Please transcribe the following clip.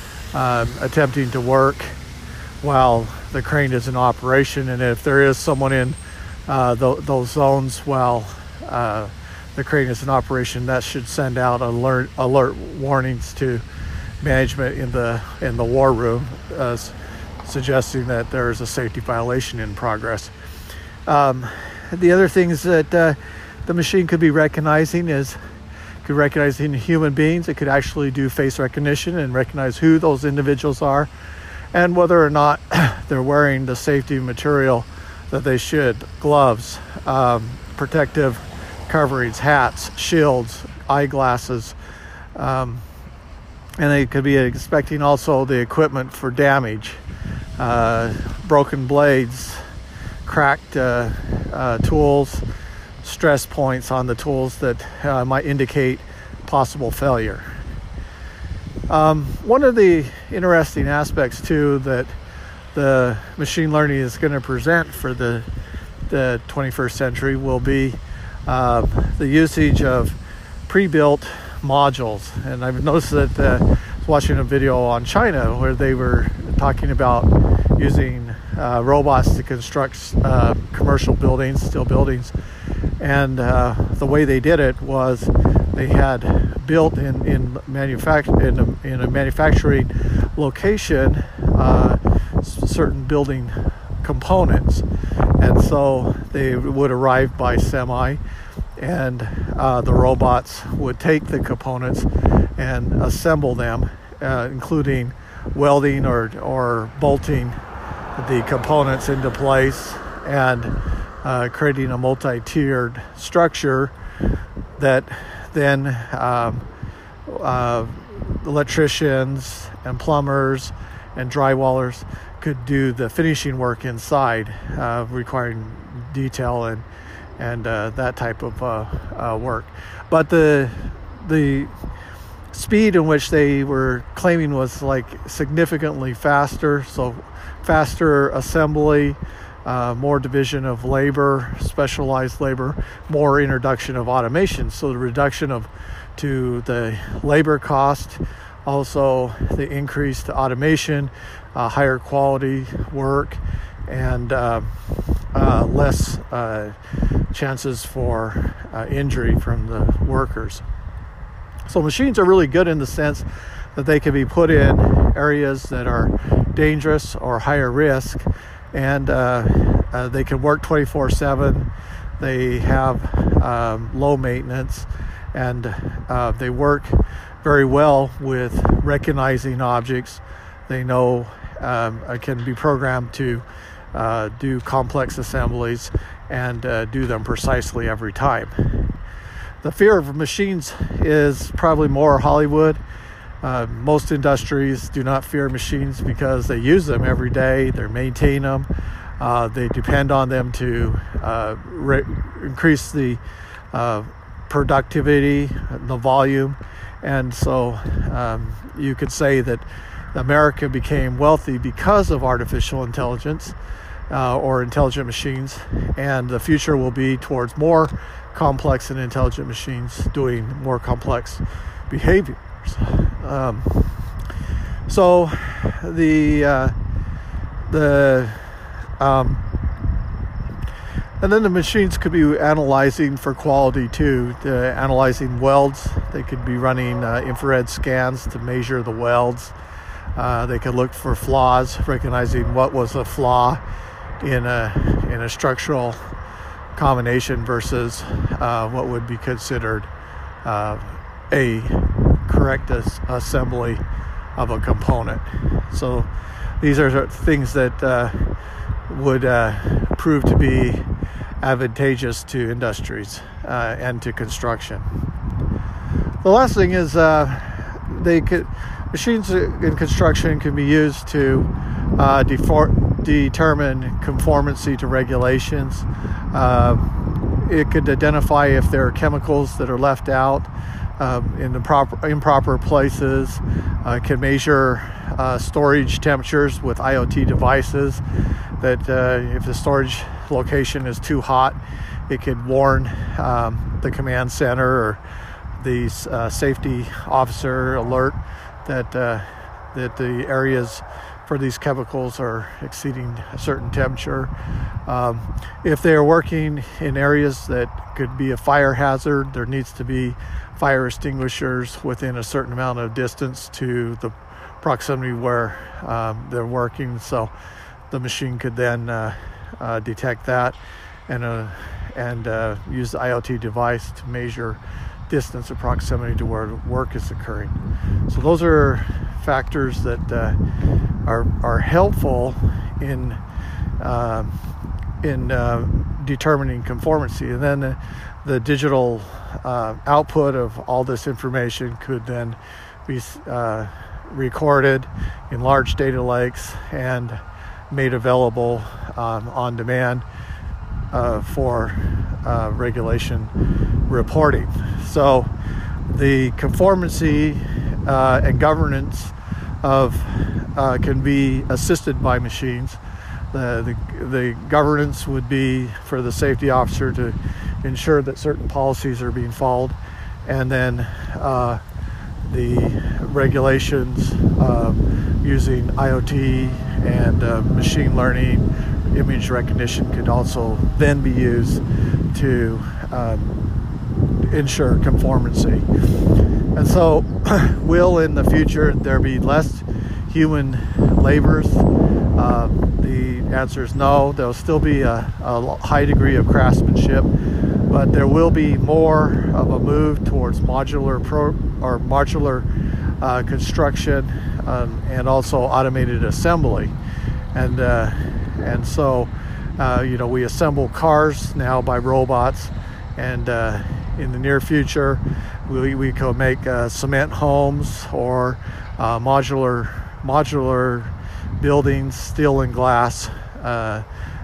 um, attempting to work while the crane is in operation. And if there is someone in uh, th- those zones while uh, the crane is in operation, that should send out alert alert warnings to management in the in the war room, uh, suggesting that there is a safety violation in progress. Um, the other things that uh, the machine could be recognizing is could recognizing human beings. It could actually do face recognition and recognize who those individuals are and whether or not they're wearing the safety material that they should gloves, um, protective coverings, hats, shields, eyeglasses. Um, and they could be expecting also the equipment for damage, uh, broken blades, cracked uh, uh, tools, stress points on the tools that uh, might indicate possible failure. Um, one of the interesting aspects too that the machine learning is going to present for the the 21st century will be uh, the usage of pre-built modules. And I've noticed that uh, watching a video on China where they were talking about using uh, robots to construct uh, commercial buildings, steel buildings. And uh, the way they did it was they had built in in manufact- in, a, in a manufacturing location uh, certain building components, and so they would arrive by semi, and uh, the robots would take the components and assemble them, uh, including welding or or bolting the components into place and uh, creating a multi-tiered structure that then um, uh, electricians and plumbers and drywallers could do the finishing work inside, uh, requiring detail and and uh, that type of uh, uh, work. But the the speed in which they were claiming was like significantly faster, so faster assembly, uh, more division of labor, specialized labor, more introduction of automation. So the reduction of to the labor cost, also the increased automation, uh, higher quality work, and uh, uh less uh, chances for uh, injury from the workers. So machines are really good in the sense that they can be put in areas that are dangerous or higher risk and uh, uh, they can work 24 7. They have um, low maintenance and uh, they work very well with recognizing objects. They know um, can be programmed to uh, do complex assemblies and uh, do them precisely every time. The fear of machines is probably more Hollywood uh, most industries do not fear machines because they use them every day, they maintain them, uh, they depend on them to uh, re- increase the uh, productivity, the volume, and so um, you could say that America became wealthy because of artificial intelligence. Uh, or intelligent machines, and the future will be towards more complex and intelligent machines doing more complex behaviors. Um, so the uh, the um, and then the machines could be analyzing for quality too, analyzing welds. They could be running uh, infrared scans to measure the welds. Uh, they could look for flaws, recognizing what was a flaw in a in a structural combination versus uh, what would be considered uh, a correct as- assembly of a component. So these are things that uh, would uh, prove to be advantageous to industries uh, and to construction. The last thing is uh, they could machines in construction can be used to uh, defor- determine conformancy to regulations. Uh, it could identify if there are chemicals that are left out um, in the proper improper places. Uh, can measure uh, storage temperatures with IoT devices. That uh, if the storage location is too hot, it could warn um, the command center or the uh, safety officer alert that uh, that the areas for these chemicals are exceeding a certain temperature. Um, if they are working in areas that could be a fire hazard, there needs to be fire extinguishers within a certain amount of distance to the proximity where um, they're working. So the machine could then uh, uh, detect that and uh, and uh, use the IoT device to measure distance or proximity to where work is occurring. So those are factors that uh, are are helpful in um, in uh, determining conformancy, and then the digital uh, output of all this information could then be uh, recorded in large data lakes and made available um, on demand uh, for uh, regulation reporting. So the conformancy uh, and governance of uh, can be assisted by machines. The, the, the governance would be for the safety officer to ensure that certain policies are being followed, and then uh, the regulations um, using IoT and uh, machine learning, image recognition could also then be used to um, ensure conformancy. And so, will in the future there be less human labors? Uh, the answer is no. There'll still be a, a, high degree of craftsmanship, but there will be more of a move towards modular pro, or modular uh, construction um, and also automated assembly. And uh, and so, uh, you know, we assemble cars now by robots, and uh, in the near future, we, we could make uh, cement homes or uh, modular modular buildings, steel and glass, uh,